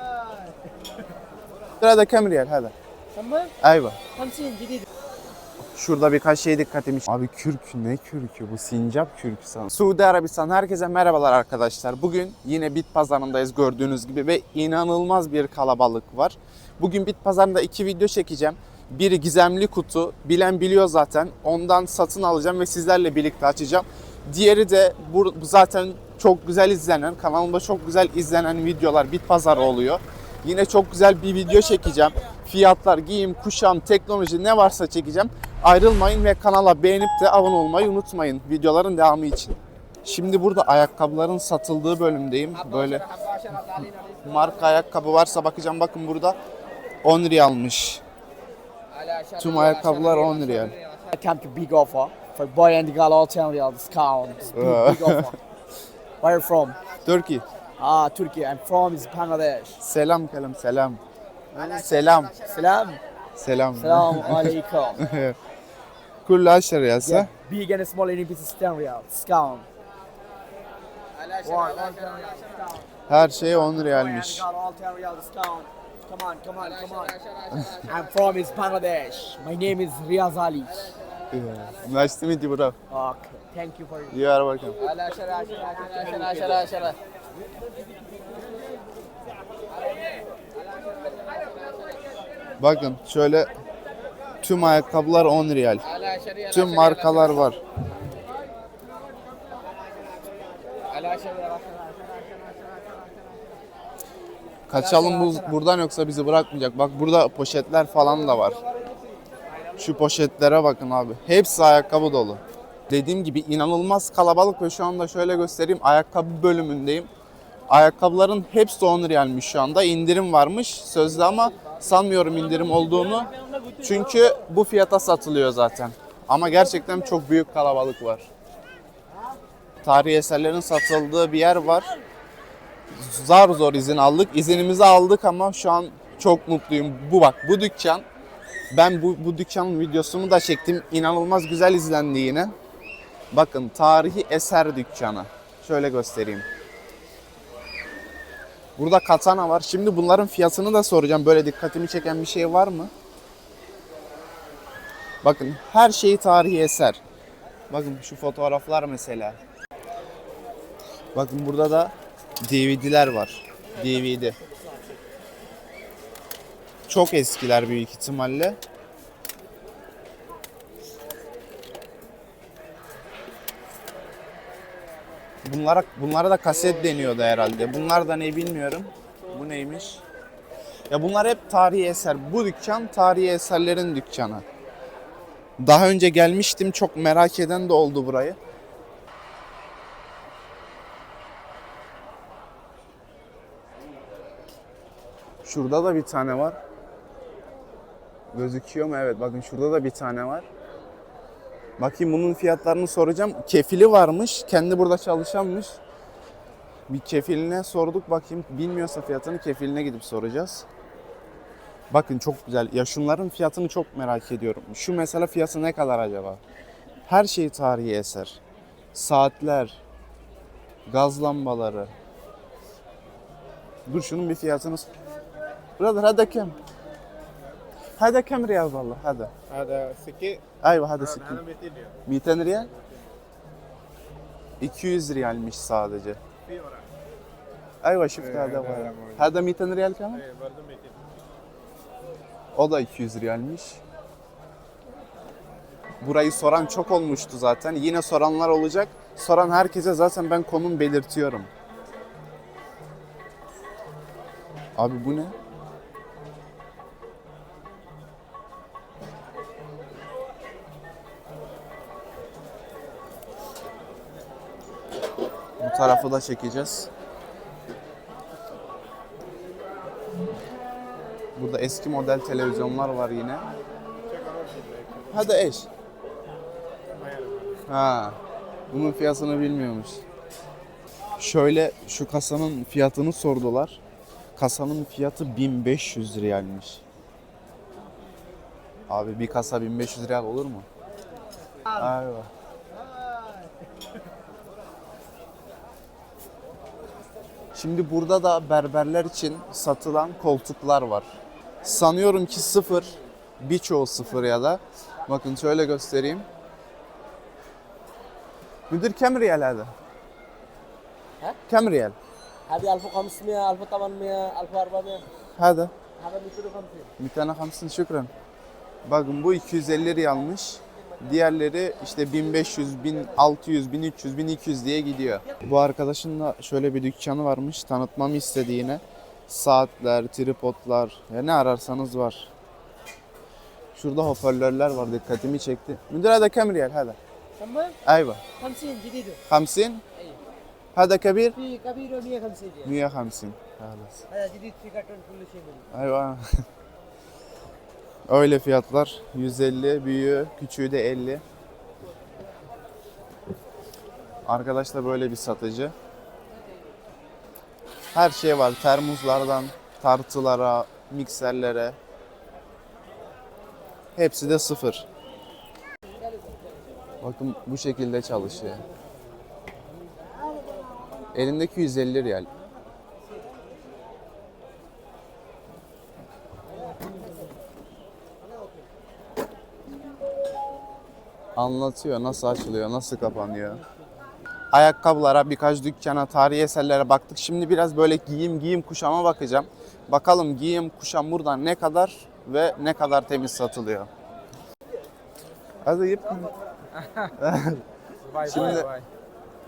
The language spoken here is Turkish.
Sırada كم ريال هذا؟ Ayva. 50 Şurada birkaç şey dikkatimi Abi kürk ne kürkü bu sincap kürkü sana. Suudi Arabistan herkese merhabalar arkadaşlar. Bugün yine bit pazarındayız gördüğünüz gibi ve inanılmaz bir kalabalık var. Bugün bit pazarında iki video çekeceğim. Biri gizemli kutu, bilen biliyor zaten. Ondan satın alacağım ve sizlerle birlikte açacağım. Diğeri de bu zaten çok güzel izlenen, kanalımda çok güzel izlenen videolar bit pazarı oluyor. Yine çok güzel bir video çekeceğim. Fiyatlar, giyim, kuşam, teknoloji ne varsa çekeceğim. Ayrılmayın ve kanala beğenip de abone olmayı unutmayın videoların devamı için. Şimdi burada ayakkabıların satıldığı bölümdeyim. Böyle marka ayakkabı varsa bakacağım. Bakın burada 10 riyalmış. Tüm ayakkabılar 10 riyal. I come to big offer for boy and girl. I'll tell you discount. Big, big offer. Where you from? Turkey. Ah, Turkey. I'm from is Bangladesh. Selam kalem selam. Selam. Salam. Selam. Salam alaikum. Kullu aşır yasa. Yeah, big and small any pieces 10 real. Discount. Her şey 10 Boy and riyalmiş. Girl, all 10 real discount. Come on, come on, come on. I'm from is Bangladesh. My name is Riaz Ali. Nice to meet you bro. Okay, thank you for your. You are welcome. Bakın şöyle tüm ayakkabılar 10 riyal. Tüm markalar var. Kaçalım bu, buradan yoksa bizi bırakmayacak. Bak burada poşetler falan da var. Şu poşetlere bakın abi. Hepsi ayakkabı dolu. Dediğim gibi inanılmaz kalabalık ve şu anda şöyle göstereyim. Ayakkabı bölümündeyim. Ayakkabıların hepsi 10 riyalmiş şu anda. İndirim varmış sözde ama sanmıyorum indirim olduğunu. Çünkü bu fiyata satılıyor zaten. Ama gerçekten çok büyük kalabalık var. Tarihi eserlerin satıldığı bir yer var. Zar zor izin aldık. İzinimizi aldık ama şu an çok mutluyum. Bu bak bu dükkan ben bu, bu dükkanın videosunu da çektim. İnanılmaz güzel izlendi yine. Bakın tarihi eser dükkanı. Şöyle göstereyim. Burada katana var. Şimdi bunların fiyatını da soracağım. Böyle dikkatimi çeken bir şey var mı? Bakın her şey tarihi eser. Bakın şu fotoğraflar mesela. Bakın burada da DVD'ler var. DVD. Çok eskiler büyük ihtimalle. Bunlara bunlara da kaset deniyordu herhalde. Bunlar da ne bilmiyorum. Bu neymiş? Ya bunlar hep tarihi eser. Bu dükkan tarihi eserlerin dükkanı. Daha önce gelmiştim. Çok merak eden de oldu burayı. Şurada da bir tane var. Gözüküyor mu? Evet bakın şurada da bir tane var. Bakayım bunun fiyatlarını soracağım. Kefili varmış. Kendi burada çalışanmış. Bir kefiline sorduk bakayım. Bilmiyorsa fiyatını kefiline gidip soracağız. Bakın çok güzel. Ya şunların fiyatını çok merak ediyorum. Şu mesela fiyatı ne kadar acaba? Her şey tarihi eser. Saatler, gaz lambaları. Dur şunun bir fiyatını... برادر هذا كم؟ هذا كم ريال والله هذا؟ هذا سكين ايوه هذا سكين هذا 200 ريال 200 ريال 200 ريالmiş sadece. في ورق ايوه شفت إيه، هذا هذا ورق. موجود. هذا 200 ريال كمان؟ ايه برضه O da 200 riyalmiş. Burayı soran çok olmuştu zaten. Yine soranlar olacak. Soran herkese zaten ben konum belirtiyorum. Abi bu ne? Tarafı da çekeceğiz. Burada eski model televizyonlar var yine. Hadi eş. Ha. Bunun fiyatını bilmiyormuş. Şöyle şu kasanın fiyatını sordular. Kasanın fiyatı 1500 riyalmiş. Abi bir kasa 1500 riyal olur mu? Ayva. Şimdi burada da berberler için satılan koltuklar var. Sanıyorum ki sıfır, birçoğu sıfır ya da. Bakın şöyle göstereyim. Müdür كم ريال هذا؟ ها؟ كم ريال؟ هذه 1500 1800 1400 هذا؟ هذا 250 250 شكرا. Bakın bu 250 riyalmış. Diğerleri işte 1500, 1600, 1300, 1200 diye gidiyor. Bu arkadaşın da şöyle bir dükkanı varmış. Tanıtmamı istedi yine. Saatler, tripodlar, ya ne ararsanız var. Şurada hoparlörler var dikkatimi çekti. Müdür hadi كم ريال هذا؟ كم؟ ايوه 50 جديد 50 هذا كبير؟ في كبير 150 150 خلاص هذا جديد في كرتون كل شيء ايوه Öyle fiyatlar. 150, büyüğü, küçüğü de 50. Arkadaş da böyle bir satıcı. Her şey var. Termoslardan tartılara, mikserlere. Hepsi de sıfır. Bakın bu şekilde çalışıyor. Elindeki 150 riyal. anlatıyor nasıl açılıyor, nasıl kapanıyor. Ayakkabılara, birkaç dükkana, tarihi eserlere baktık. Şimdi biraz böyle giyim giyim kuşama bakacağım. Bakalım giyim kuşam burada ne kadar ve ne kadar temiz satılıyor. Hadi yip. Şimdi